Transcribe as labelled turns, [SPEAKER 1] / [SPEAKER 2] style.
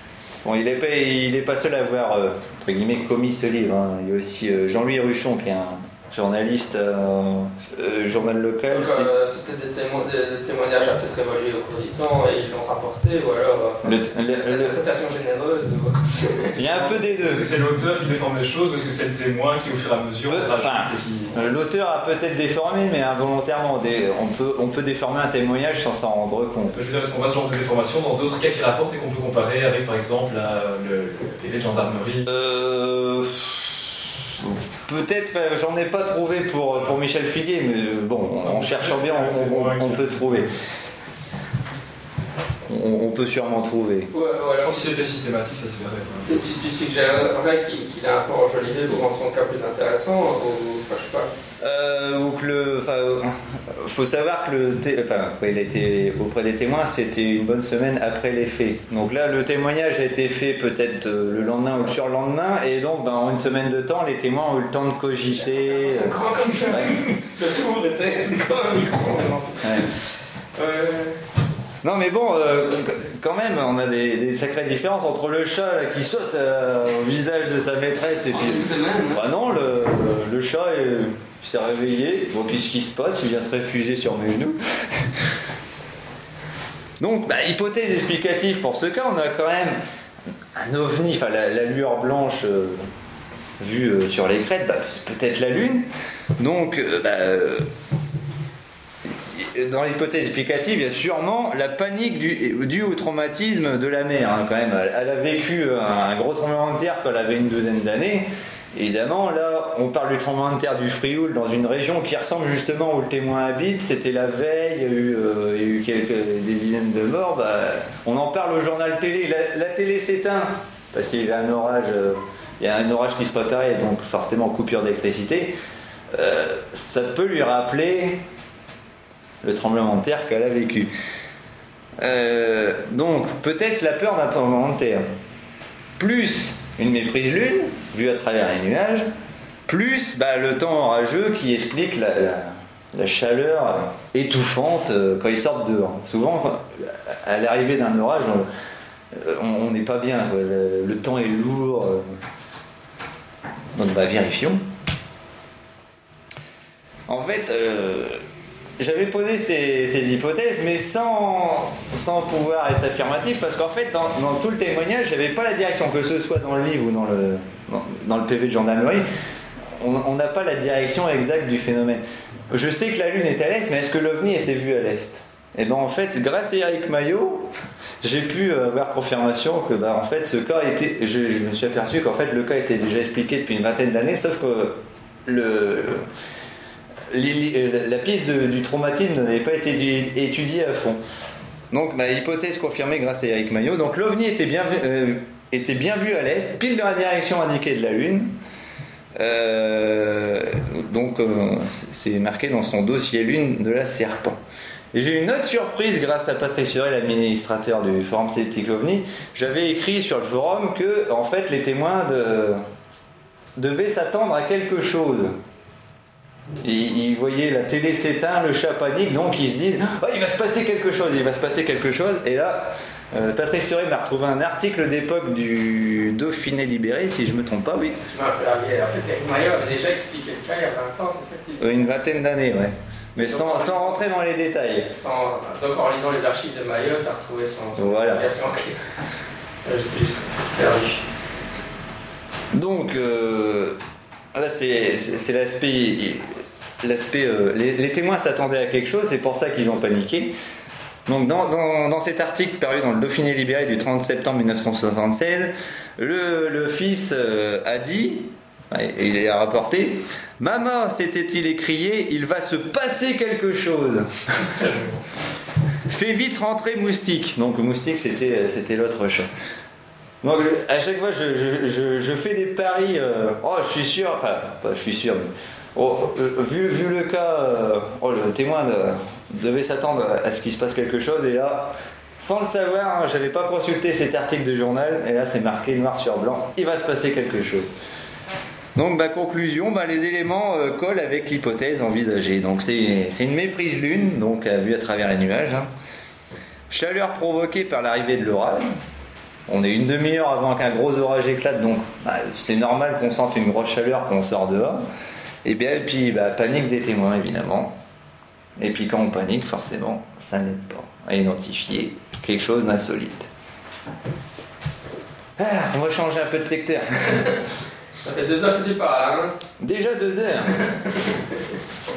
[SPEAKER 1] Bon, il n'est pas, il est pas seul à avoir, euh, entre guillemets, commis ce livre. hein. Il y a aussi euh, Jean-Louis Ruchon, qui est un journaliste, euh, euh, journal local.
[SPEAKER 2] Euh, peut-être des, témo- des- des témoignages à peut-être évolué au cours du temps et ils l'ont rapporté, ou alors euh,
[SPEAKER 1] Le-
[SPEAKER 2] c'est
[SPEAKER 1] le-
[SPEAKER 2] une
[SPEAKER 1] le-
[SPEAKER 2] interprétation généreuse. ou-
[SPEAKER 1] Il y a un peu des deux.
[SPEAKER 3] C'est l'auteur qui déforme les choses est-ce que c'est le témoin qui, au fur et à mesure,
[SPEAKER 1] enfin, L'auteur a peut-être déformé, mais involontairement. Des- on, peut, on peut déformer un témoignage sans s'en rendre compte.
[SPEAKER 3] Je veux dire, est-ce qu'on voit ce genre de déformation dans d'autres cas qui rapportent et qu'on peut comparer avec, par exemple, la- le, le PV de gendarmerie
[SPEAKER 1] Euh, Peut-être, j'en ai pas trouvé pour, pour Michel Figuet, mais euh, bon, en cherchant bien, on, on- on peut trouver. On, on peut sûrement trouver.
[SPEAKER 2] Ouais, ouais,
[SPEAKER 3] Je pense que si c'était systématique, ça se verrait.
[SPEAKER 2] si tu sais que j'aimerais qu'il ait un peu enjolivé pour rendre son cas plus intéressant, ou enfin, je sais pas.
[SPEAKER 1] Euh, ou que le, enfin, euh, faut savoir que le, enfin, il a été auprès des témoins, c'était une bonne semaine après les faits. Donc là, le témoignage a été fait peut-être euh, le lendemain ou le surlendemain, et donc, ben, en une semaine de temps, les témoins ont eu le temps de cogiter.
[SPEAKER 2] C'est
[SPEAKER 1] euh,
[SPEAKER 2] grand comme ça. Le tour était comme un micro.
[SPEAKER 1] Ouais.
[SPEAKER 2] Ouais.
[SPEAKER 1] Non mais bon, euh, quand même, on a des, des sacrées différences entre le chat là, qui saute euh, au visage de sa maîtresse et
[SPEAKER 2] En
[SPEAKER 1] puis...
[SPEAKER 2] une semaine. hein.
[SPEAKER 1] Bah non, le, le chat euh, s'est réveillé, donc qu'est-ce qui se passe? Il vient se réfugier sur mes genoux. Donc, bah, hypothèse explicative pour ce cas, on a quand même un ovni, enfin la, la lueur blanche euh, vue sur les crêtes, bah, c'est peut-être la Lune. Donc, bah, dans l'hypothèse explicative, il y a sûrement la panique due, au traumatisme de la mère. hein, quand même, elle, a vécu un, un gros tremblement de terre quand elle avait une douzaine d'années. Évidemment, là, on parle du tremblement de terre du Frioul dans une région qui ressemble justement où le témoin habite. C'était la veille, il y a eu, euh, quelques, des dizaines de morts. Bah, on en parle au journal télé. La, télé s'éteint parce qu'il y a un orage. euh, il y a un orage qui se préparait, donc forcément coupure d'électricité. Euh, ça peut lui rappeler le tremblement de terre qu'elle a vécu. Euh, donc, peut-être la peur d'un tremblement de terre, plus une méprise lune, vue à travers les nuages, plus bah, le temps orageux qui explique la, chaleur étouffante euh, quand ils sortent dehors. Souvent, à l'arrivée d'un orage, on- on n'est pas bien. Le, temps est lourd. euh. Donc, bah, vérifions. En fait, euh, j'avais posé ces, hypothèses, mais sans, sans pouvoir être affirmatif, parce qu'en fait, dans, tout le témoignage, j'avais pas la direction, que ce soit dans le livre ou dans le, dans, dans le PV de gendarmerie, on n'a pas la direction exacte du phénomène. Je sais que la Lune est à l'est, mais est-ce que l'OVNI était vu à l'est? Et ben en fait, grâce à Eric Maillot, j'ai pu avoir confirmation que bah, en fait ce cas était. Je, je me suis aperçu qu'en fait le cas était déjà expliqué depuis une vingtaine d'années, sauf que le, les- la piste du traumatisme n'avait pas été étu- étudiée à fond. Donc, ma hypothèse confirmée grâce à Eric Maillot. Donc, l'OVNI était bien, euh, vu à l'est, pile dans la direction indiquée de la Lune. Euh, donc, euh, c'est marqué dans son dossier Lune de la Serpent. Et j'ai une autre surprise grâce à Patrice Surel, l'administrateur du forum sceptique OVNI. J'avais écrit sur le forum que, en fait, les témoins de- devaient s'attendre à quelque chose. Ils, ils voyaient la télé s'éteindre, le chat panique, donc ils se disent Ah, il va se passer quelque chose, il va se passer quelque chose. Et là, euh, Patrice Suré m'a retrouvé un article d'époque du Dauphiné libéré, si je me trompe pas, oui.
[SPEAKER 2] Maillot avait déjà expliqué le cas il y a 20 ans, c'est ça dis
[SPEAKER 1] Euh, Une vingtaine d'années, ouais. Mais sans, sans rentrer dans les détails.
[SPEAKER 2] Sans- Donc en lisant les archives de Maillot, tu as retrouvé son, son
[SPEAKER 1] Voilà.
[SPEAKER 2] Euh, J'étais juste perdu.
[SPEAKER 1] Donc, euh, là, c'est c'est- l'aspect. euh, les, témoins s'attendaient à quelque chose, c'est pour ça qu'ils ont paniqué. Donc, dans, cet article paru dans le Dauphiné libéré du 30 septembre 1976, le, fils euh, a dit, ouais, il est rapporté Maman, s'était-il écrié, il va se passer quelque chose. Fais vite rentrer Moustique. Donc, Moustique, c'était c'était l'autre chat. Donc, à chaque fois, je, fais des paris. euh, oh, je suis sûr. Enfin, pas je suis sûr, mais. oh, euh, vu, le cas, euh, oh, le témoin de- devait s'attendre à ce qu'il se passe quelque chose. Et là, sans le savoir, hein, j'avais pas consulté cet article de journal. Et là, c'est marqué noir sur blanc il va se passer quelque chose. Donc, ma conclusion, bah, les éléments collent avec l'hypothèse envisagée. Donc, c'est une méprise lune, donc vue à travers les nuages. hein. Chaleur provoquée par l'arrivée de l'orage. On est une demi-heure avant qu'un gros orage éclate, donc bah, c'est normal qu'on sente une grosse chaleur quand on sort dehors. Et bien, et puis bah, panique des témoins évidemment. Et puis quand on panique, forcément, ça n'aide pas à identifier quelque chose d'insolite. Ah, on va changer un peu de secteur.
[SPEAKER 2] Ça fait deux heures que tu parles, hein?
[SPEAKER 1] Déjà deux heures.